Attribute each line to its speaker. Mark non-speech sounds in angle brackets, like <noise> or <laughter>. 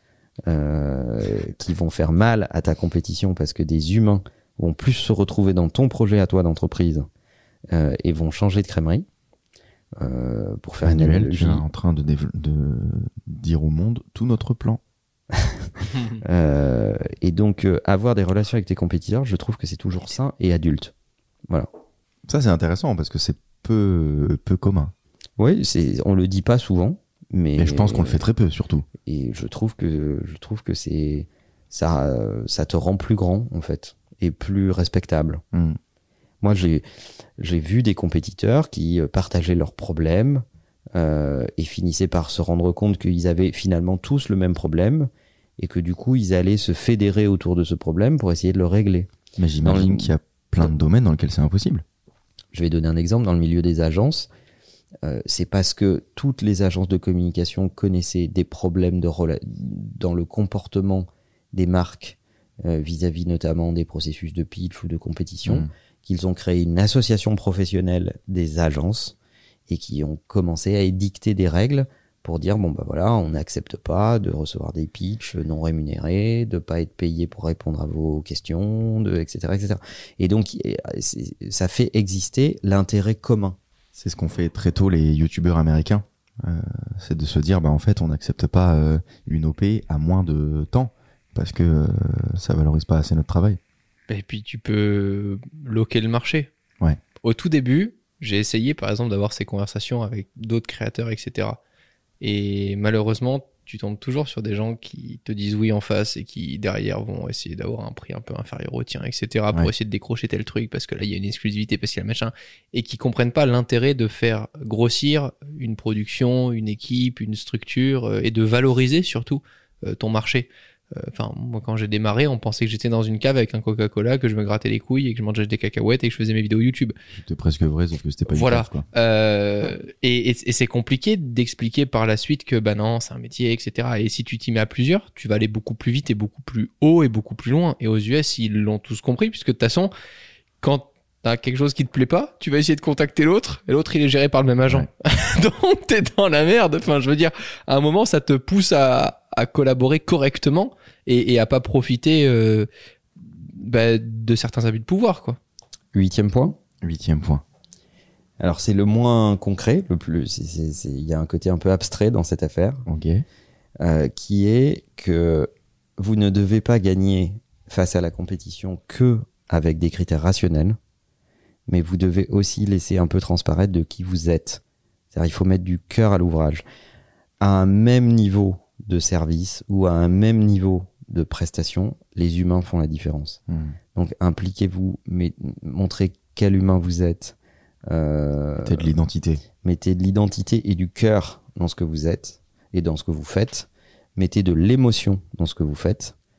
Speaker 1: euh, qui vont faire mal à ta compétition parce que des humains vont plus se retrouver dans ton projet à toi d'entreprise euh, et vont changer de crèmerie. Euh, pour faire une
Speaker 2: Manuel, tu
Speaker 1: analogie.
Speaker 2: en train de, de dire au monde tout notre plan. <laughs>
Speaker 1: Euh, et donc, euh, avoir des relations avec tes compétiteurs, je trouve que c'est toujours sain et adulte. Voilà.
Speaker 2: Ça, c'est intéressant parce que c'est peu, peu commun.
Speaker 1: Oui, on le dit pas souvent, mais.
Speaker 2: Je pense qu'on le fait très peu, surtout.
Speaker 1: Et je trouve que, je trouve que c'est, ça, ça te rend plus grand, en fait, et plus respectable.
Speaker 2: Hmm.
Speaker 1: Moi, j'ai, j'ai vu des compétiteurs qui euh, partageaient leurs problèmes, euh, et finissaient par se rendre compte qu'ils avaient finalement tous le même problème, et que du coup, ils allaient se fédérer autour de ce problème pour essayer de le régler.
Speaker 2: Mais j'imagine qu'il y a plein de domaines dans lesquels c'est impossible.
Speaker 1: Je vais donner un exemple dans le milieu des agences. Euh, c'est parce que toutes les agences de communication connaissaient des problèmes de dans le comportement des marques euh, vis-à-vis notamment des processus de pitch ou de compétition
Speaker 2: Mm.
Speaker 1: qu'ils ont créé une association professionnelle des agences et qui ont commencé à édicter des règles pour dire bon bah voilà, on n'accepte pas de recevoir des pitchs non rémunérés, de pas être payé pour répondre à vos questions, de etc etc. Et donc c'est- ça fait exister l'intérêt commun.
Speaker 2: C'est ce qu'ont fait très tôt les youtubeurs américains. Euh, c'est de se dire, bah en fait, on n'accepte pas euh, une OP à moins de temps parce que euh, ça valorise pas assez notre travail.
Speaker 3: Et puis tu peux loquer le marché.
Speaker 2: Ouais.
Speaker 3: Au tout début, j'ai essayé par exemple d'avoir ces conversations avec d'autres créateurs, etc. Et malheureusement, tu tombes toujours sur des gens qui te disent oui en face et qui derrière vont essayer d'avoir un prix un peu inférieur au tien, etc. pour
Speaker 2: Ouais.
Speaker 3: essayer de décrocher tel truc parce que là il y a une exclusivité, parce qu'il y a machin, et qui comprennent pas l'intérêt de faire grossir une production, une équipe, une structure euh, et de valoriser surtout euh, ton marché. Euh, Enfin, moi, quand j'ai démarré, on pensait que j'étais dans une cave avec un Coca-Cola, que je me grattais les couilles et que je mangeais des cacahuètes et que je faisais mes vidéos YouTube.
Speaker 2: C'était presque vrai, sauf que c'était pas une
Speaker 3: Voilà.
Speaker 2: cave, quoi.
Speaker 3: Euh, et et- et c'est compliqué d'expliquer par la suite que, bah non, c'est un métier, etc. Et si tu t'y mets à plusieurs, tu vas aller beaucoup plus vite et beaucoup plus haut et beaucoup plus loin. Et aux US, ils l'ont tous compris, puisque de toute façon, quand t'as quelque chose qui te plaît pas, tu vas essayer de contacter l'autre, et l'autre, il est géré par le même agent. <laughs> Donc, t'es dans la merde. Enfin, je veux dire, à un moment, ça te pousse à, à collaborer correctement et, et à pas profiter euh, bah, de certains abus de pouvoir, quoi.
Speaker 1: Huitième point.
Speaker 2: Huitième point.
Speaker 1: Alors c'est le moins concret, le plus. Il y a un côté un peu abstrait dans cette affaire. Euh, qui est que vous ne devez pas gagner face à la compétition que avec des critères rationnels, mais vous devez aussi laisser un peu transparaître de qui vous êtes. C'est-à-dire, il faut mettre du cœur à l'ouvrage. À un même niveau de service ou à un même niveau de prestation, les humains font la différence.
Speaker 2: Hmm.
Speaker 1: Donc, impliquez-vous, mais montrez quel humain vous êtes. Euh,
Speaker 2: Peut-être de l'identité.
Speaker 1: mettez de l'identité et du cœur dans ce que vous êtes et dans ce que vous faites. Mettez de l'émotion dans ce que vous faites.